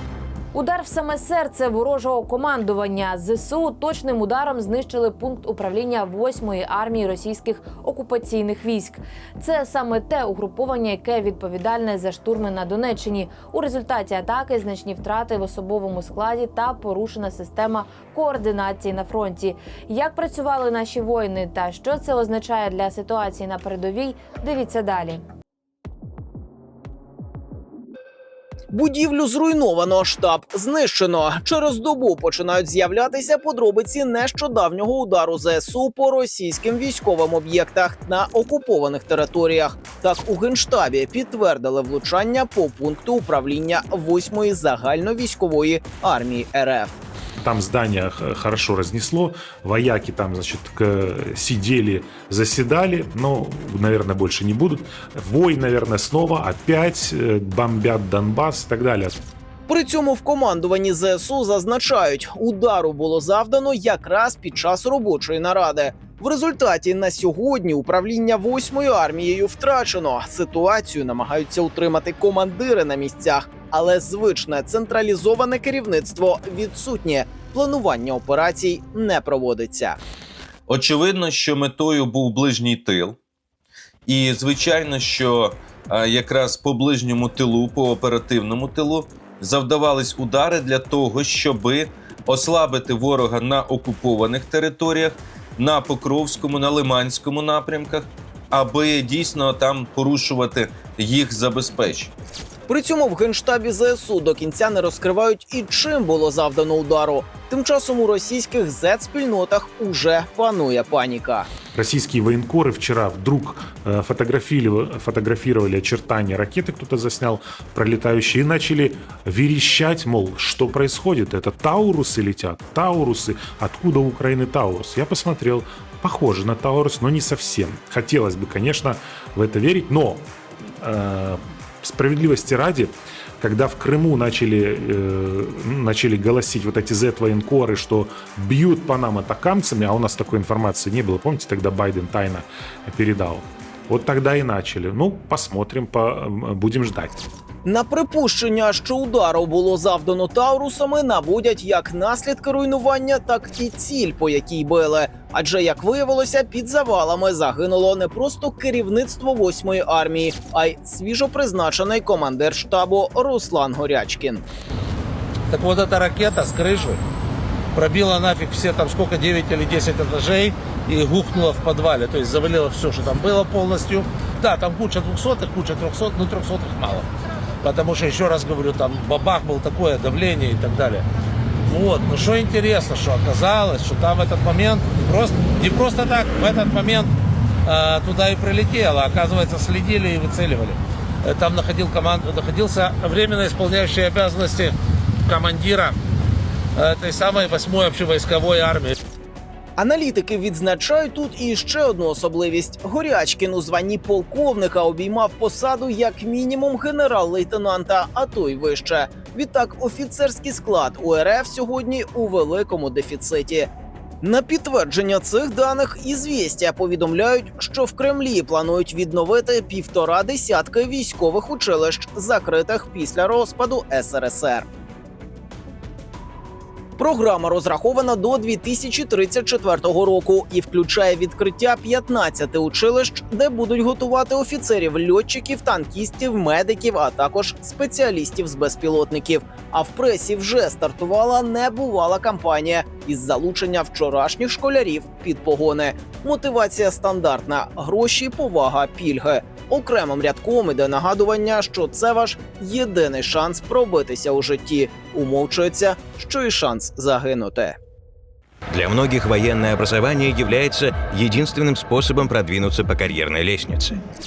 Удар в саме серце ворожого командування зсу точним ударом знищили пункт управління 8-ї армії російських окупаційних військ. Це саме те угруповання, яке відповідальне за штурми на Донеччині. У результаті атаки значні втрати в особовому складі та порушена система координації на фронті. Як працювали наші воїни та що це означає для ситуації на передовій? Дивіться далі. Будівлю зруйновано, штаб знищено. Через добу починають з'являтися подробиці нещодавнього удару ЗСУ по російським військовим об'єктах на окупованих територіях. Так у генштабі підтвердили влучання по пункту управління 8-ї загальновійськової армії РФ. Там здание хорошо разнесло, вояки там, значит, сидели, заседали, но, наверное, больше не будут. Вой, наверное, снова опять э, бомбят Донбасс и так далее. При цьому в командуванні ЗСУ зазначають, удару було завдано якраз під час робочої наради. В результаті на сьогодні управління 8-ю армією втрачено. Ситуацію намагаються утримати командири на місцях, але звичне централізоване керівництво відсутнє. Планування операцій не проводиться. Очевидно, що метою був ближній тил, і звичайно, що е, якраз по ближньому тилу, по оперативному тилу, завдавались удари для того, щоби ослабити ворога на окупованих територіях, на Покровському, на Лиманському напрямках, аби дійсно там порушувати їх забезпечення. При цьому в генштабі ЗСУ до кінця не розкривають і чим було завдано удару. Тим часом у російських зет-спільнотах уже панує паніка. Російські воєнкори вчера вдруг е, фотографировали, очертання очертания ракеты, кто-то заснял пролетающие, и начали верещать, мол, що происходит? Это Таурусы летят? Таурусы? Откуда у Украины Таурус? Я посмотрел, похоже на Таурус, но не совсем. Хотелось бы, конечно, в это верить, но э, справедливости ради, когда в Крыму начали, э, начали голосить вот эти Z-военкоры, что бьют по нам атакамцами, а у нас такой информации не было, помните, тогда Байден тайно передал. Вот тогда и начали. Ну, посмотрим, по, будем ждать. На припущення, що удару було завдано Таурусами, наводять як наслідки руйнування, так і ціль, по якій били. Адже як виявилося, під завалами загинуло не просто керівництво Восьмої армії, а й свіжопризначений командир штабу Руслан Горячкін. Так от эта ракета з крыши пробила нафиг всі там сколько, 9 или 10 етажей і гухнула в підвалі. Тобто, есть все, що там было полностью. Да, там куча двухсотых, куча трехсот, ну трехсотых мало. Потому что, еще раз говорю, там бабах был такое давление и так далее. Вот, но что интересно, что оказалось, что там в этот момент не просто, не просто так в этот момент э, туда и прилетело, оказывается следили и выцеливали. Э, Там находил команд... находился временно исполняющий обязанности командира э, этой самой 8-й общевойсковой армии. Аналітики відзначають тут і ще одну особливість: Горячкін у званні полковника обіймав посаду як мінімум генерал-лейтенанта, а то й вище. Відтак, офіцерський склад УРФ сьогодні у великому дефіциті. На підтвердження цих даних ізвістя повідомляють, що в Кремлі планують відновити півтора десятки військових училищ, закритих після розпаду СРСР. Програма розрахована до 2034 року і включає відкриття 15 училищ, де будуть готувати офіцерів, льотчиків, танкістів, медиків, а також спеціалістів з безпілотників. А в пресі вже стартувала небувала кампанія із залучення вчорашніх школярів під погони. Мотивація стандартна: гроші, повага, пільги. Окремим рядком іде нагадування, що це ваш єдиний шанс пробитися у житті. Умовчується, що і шанс загинути. Для многих военное образование является единственным способом продвинуться по карьерной лестнице.